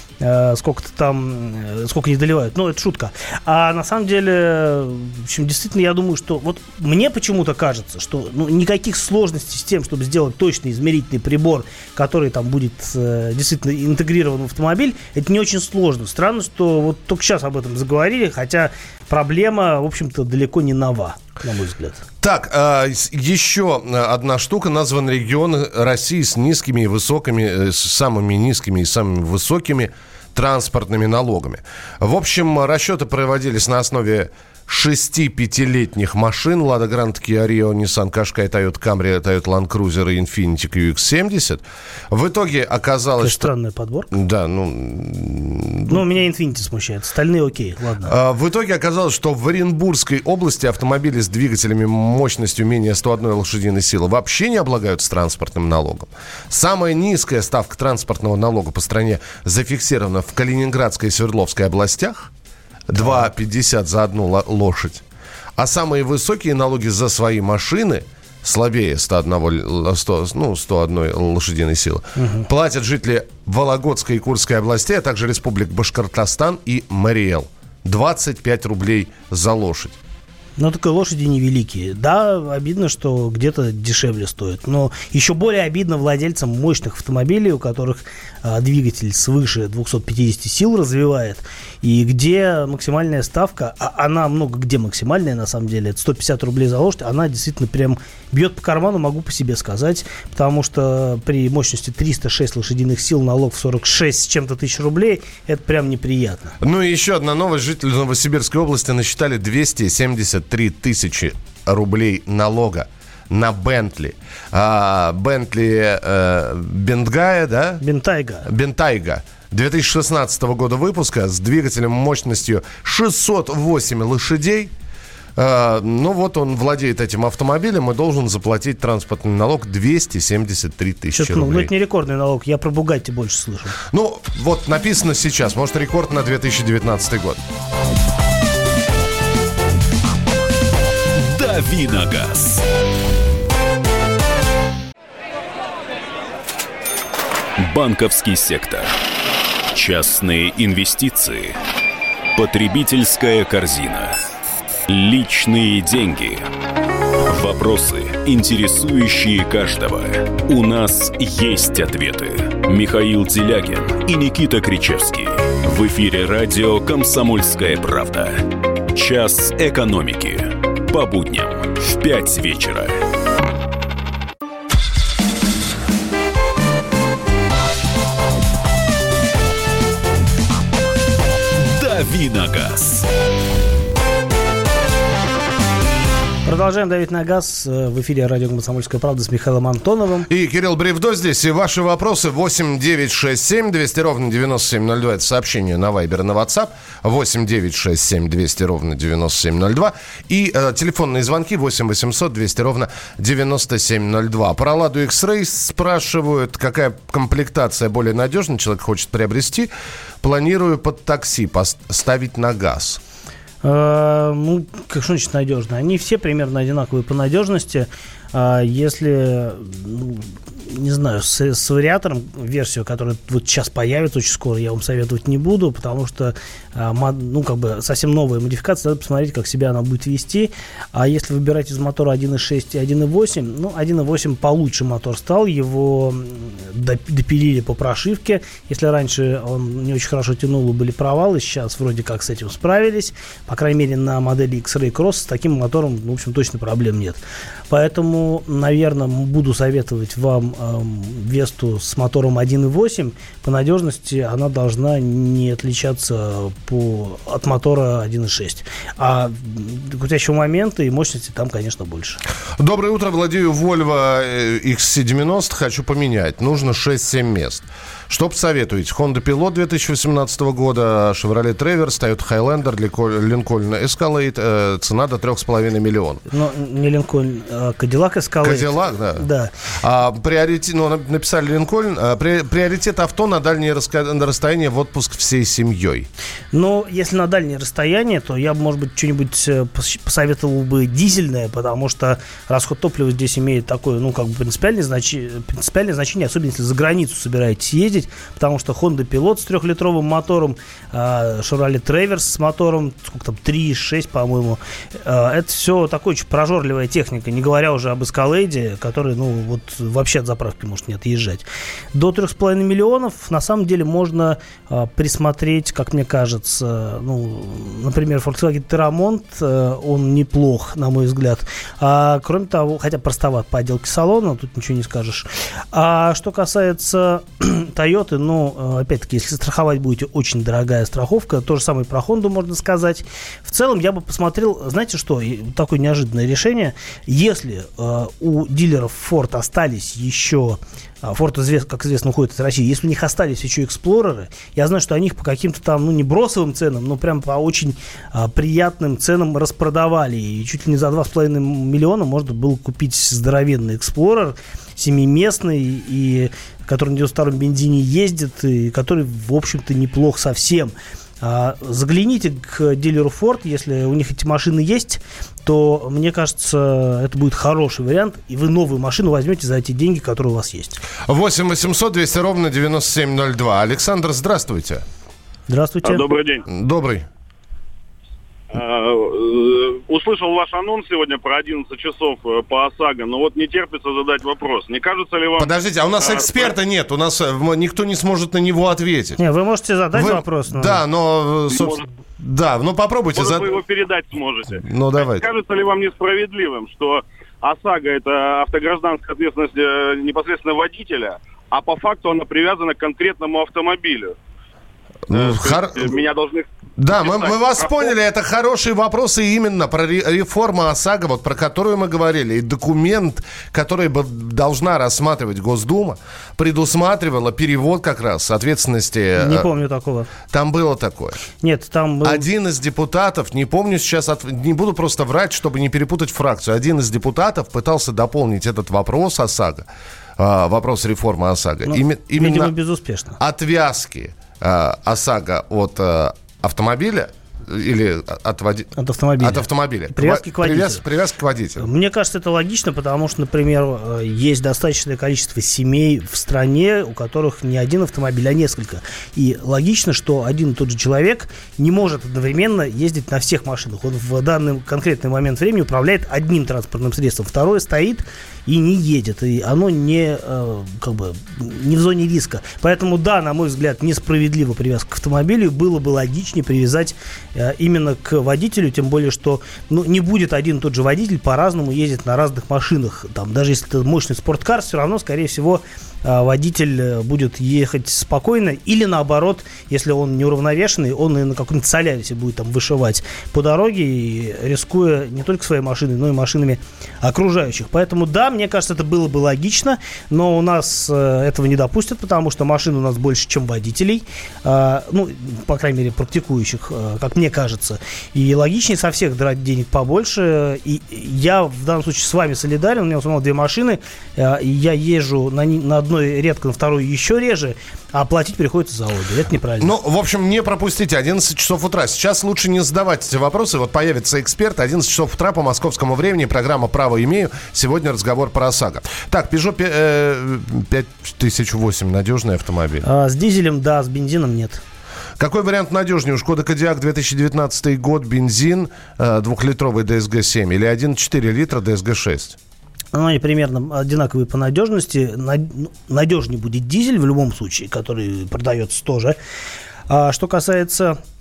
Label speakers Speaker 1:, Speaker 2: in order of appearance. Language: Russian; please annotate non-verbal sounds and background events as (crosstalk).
Speaker 1: Э, сколько-то там, э, сколько не доливают. Ну, это шутка. А на самом деле, в общем, действительно, я думаю, что вот мне почему-то кажется, что ну, никаких сложностей с тем, чтобы сделать точный измерительный прибор, который там будет э, действительно интегрирован в автомобиль, это не очень сложно. Странно, что вот только сейчас об этом заговорили, хотя проблема, в общем-то, далеко не нова, на мой взгляд.
Speaker 2: Так, а, еще одна штука. Назван регион России с низкими и высокими, с самыми низкими и самыми высокими транспортными налогами. В общем, расчеты проводились на основе шести пятилетних машин Лада Грант, Kia Rio, Nissan Qashqai, Toyota Camry, Toyota Land Cruiser и Infiniti QX70. В итоге оказалось,
Speaker 1: что... странная подборка.
Speaker 2: Да, ну...
Speaker 1: Ну, меня Infiniti смущает. Остальные окей, ладно.
Speaker 2: А, в итоге оказалось, что в Оренбургской области автомобили с двигателями мощностью менее 101 лошадиной силы вообще не облагаются транспортным налогом. Самая низкая ставка транспортного налога по стране зафиксирована в Калининградской и Свердловской областях – 2,50 за одну лошадь. А самые высокие налоги за свои машины слабее 101, 100, ну, 101 лошадиной силы. Угу. Платят жители Вологодской и Курской областей, а также республик Башкортостан и Мариэл. 25 рублей за лошадь.
Speaker 1: Ну, только лошади невеликие. Да, обидно, что где-то дешевле стоит. Но еще более обидно владельцам мощных автомобилей, у которых а, двигатель свыше 250 сил развивает, и где максимальная ставка, а она много где максимальная, на самом деле, это 150 рублей за лошадь, она действительно прям бьет по карману, могу по себе сказать, потому что при мощности 306 лошадиных сил налог в 46 с чем-то тысяч рублей, это прям неприятно.
Speaker 2: Ну и еще одна новость. Жители Новосибирской области насчитали 273 тысячи рублей налога на Бентли. А, Бентли э, Бентгая, да?
Speaker 1: Бентайга.
Speaker 2: Бентайга. 2016 года выпуска с двигателем мощностью 608 лошадей. Uh, ну вот он владеет этим автомобилем и должен заплатить транспортный налог 273 тысячи рублей.
Speaker 1: Ну, это не рекордный налог, я про Бугатти больше слышу.
Speaker 2: Ну, вот написано сейчас, может рекорд на 2019 год.
Speaker 3: Давиногаз. Банковский сектор. Частные инвестиции. Потребительская корзина. Личные деньги. Вопросы, интересующие каждого. У нас есть ответы. Михаил Делягин и Никита Кричевский. В эфире радио «Комсомольская правда». Час экономики. По будням в 5 вечера. Давиногаз.
Speaker 1: Продолжаем давить на газ э, в эфире радио «Комсомольская правда» с Михаилом Антоновым.
Speaker 2: И Кирилл Бревдо здесь. И ваши вопросы 8 9 6 7 200 ровно 9702. Это сообщение на Вайбер на WhatsApp. 8 9 6 7 200 ровно 9702. И э, телефонные звонки 8 800 200 ровно 9702. Про «Ладу X-Ray» спрашивают, какая комплектация более надежная. Человек хочет приобрести. Планирую под такси поставить на газ.
Speaker 1: Э, ну, как что значит надежно? Они все примерно одинаковые по надежности. А если ну, не знаю, с, с вариатором версию, которая вот сейчас появится очень скоро, я вам советовать не буду, потому что, а, ну, как бы совсем новая модификация, надо посмотреть, как себя она будет вести. А если выбирать из мотора 1.6 и 1.8, ну, 1.8 получше мотор стал, его допилили по прошивке. Если раньше он не очень хорошо тянул, были провалы, сейчас вроде как с этим справились. По крайней мере, на модели X-Ray Cross с таким мотором, в общем, точно проблем нет. Поэтому Наверное, буду советовать вам э, Весту с мотором 1.8. По надежности она должна не отличаться по, от мотора 1.6. А крутящего момента и мощности там, конечно, больше.
Speaker 2: Доброе утро. Владею Volvo XC90. Э, Хочу поменять. Нужно 6-7 мест. Что посоветуете? Honda Pilot 2018 года, Chevrolet Traverse, Toyota Highlander, Lincoln Escalade, э, цена до 3,5 миллионов.
Speaker 1: Но не Lincoln, а Cadillac Escalade.
Speaker 2: Cadillac, да.
Speaker 1: Да.
Speaker 2: А, приоритет, ну, написали Lincoln, а, при, приоритет авто на дальние расстояния в отпуск всей семьей.
Speaker 1: Ну, если на дальние расстояния, то я, может быть, что-нибудь э, посоветовал бы дизельное, потому что расход топлива здесь имеет такое, ну, как бы принципиальное, значи... принципиальное значение, особенно если за границу собираетесь ездить, ездить, потому что Honda Pilot с трехлитровым мотором, а, Chevrolet Traverse с мотором, сколько там, 3,6, по-моему, а, это все такая очень прожорливая техника, не говоря уже об Escalade, который, ну, вот вообще от заправки может не отъезжать. До 3,5 миллионов, на самом деле, можно а, присмотреть, как мне кажется, ну, например, Volkswagen Terramont, он неплох, на мой взгляд. А, кроме того, хотя простоват по отделке салона, тут ничего не скажешь. А что касается (clears throat) Toyota, но, э, опять-таки, если страховать будете, очень дорогая страховка. То же самое про Honda можно сказать. В целом, я бы посмотрел, знаете что, такое неожиданное решение. Если э, у дилеров Ford остались еще а, Ford, как известно, уходит из России. Если у них остались еще эксплореры, я знаю, что они их по каким-то там, ну, не бросовым ценам, но прям по очень а, приятным ценам распродавали. И чуть ли не за 2,5 миллиона можно было купить здоровенный эксплорер, семиместный, и который на 92-м бензине ездит, и который, в общем-то, неплох совсем. А, загляните к дилеру Ford, если у них эти машины есть, то, мне кажется, это будет хороший вариант, и вы новую машину возьмете за эти деньги, которые у вас есть.
Speaker 2: 8 800 200 ровно 9702. Александр, здравствуйте.
Speaker 1: Здравствуйте.
Speaker 4: Добрый день.
Speaker 2: Добрый.
Speaker 4: Э, э, услышал ваш анонс сегодня про 11 часов э, по ОСАГО, но вот не терпится задать вопрос. Не кажется ли вам...
Speaker 2: Подождите, а у нас эксперта а, нет, у нас никто не сможет на него ответить.
Speaker 1: Не, вы можете задать вы... вопрос.
Speaker 2: Но... Да, но... Собственно... Да, ну попробуйте.
Speaker 4: Может, зад... вы его передать сможете.
Speaker 2: Ну, давай.
Speaker 4: Кажется ли вам несправедливым, что ОСАГО – это автогражданская ответственность непосредственно водителя, а по факту она привязана к конкретному автомобилю? Ну, хор... Меня должны
Speaker 2: да, мы, мы вас поняли, это хорошие вопросы именно про реформу ОСАГО, вот про которую мы говорили. И документ, который бы должна рассматривать Госдума, предусматривала перевод как раз ответственности.
Speaker 1: Не э, помню такого.
Speaker 2: Там было такое.
Speaker 1: Нет, там был...
Speaker 2: Один из депутатов, не помню сейчас, от... не буду просто врать, чтобы не перепутать фракцию. Один из депутатов пытался дополнить этот вопрос ОСАГО, э, вопрос реформы ОСАГО.
Speaker 1: Ну. Именно видимо, безуспешно.
Speaker 2: Отвязки э, ОСАГО от автомобиля или от, води...
Speaker 1: от автомобиля.
Speaker 2: От автомобиля.
Speaker 1: Привязки к водителю. Привяз...
Speaker 2: Привязка к водителю.
Speaker 1: Мне кажется, это логично, потому что, например, э, есть достаточное количество семей в стране, у которых не один автомобиль, а несколько. И логично, что один и тот же человек не может одновременно ездить на всех машинах. Он в данный конкретный момент времени управляет одним транспортным средством, второе стоит и не едет. И оно не, э, как бы, не в зоне риска. Поэтому, да, на мой взгляд, несправедливо привязка к автомобилю. Было бы логичнее привязать именно к водителю, тем более, что ну, не будет один и тот же водитель по-разному ездить на разных машинах. Там, даже если это мощный спорткар, все равно, скорее всего, водитель э, будет ехать спокойно, или наоборот, если он неуравновешенный, он и на каком-нибудь солярисе будет там вышивать по дороге, рискуя не только своей машиной, но и машинами окружающих. Поэтому да, мне кажется, это было бы логично, но у нас э, этого не допустят, потому что машин у нас больше, чем водителей, ну, по крайней мере, практикующих, э, как мне кажется. И логичнее со всех драть денег побольше. И я в данном случае с вами солидарен, у меня в две машины, и я езжу на, на одной одной редко, на второй еще реже, а платить приходится за обе. Это неправильно.
Speaker 2: Ну, в общем, не пропустите 11 часов утра. Сейчас лучше не задавать эти вопросы. Вот появится эксперт. 11 часов утра по московскому времени. Программа «Право имею». Сегодня разговор про ОСАГО. Так, Peugeot э, 5008. Надежный автомобиль.
Speaker 1: А, с дизелем, да, с бензином нет.
Speaker 2: Какой вариант надежнее? У Шкода Кодиак 2019 год, бензин, э, двухлитровый DSG-7 или 1,4 литра DSG-6?
Speaker 1: Ну, они примерно одинаковые по надежности. Ну, Надежнее будет дизель в любом случае, который продается тоже. А что касается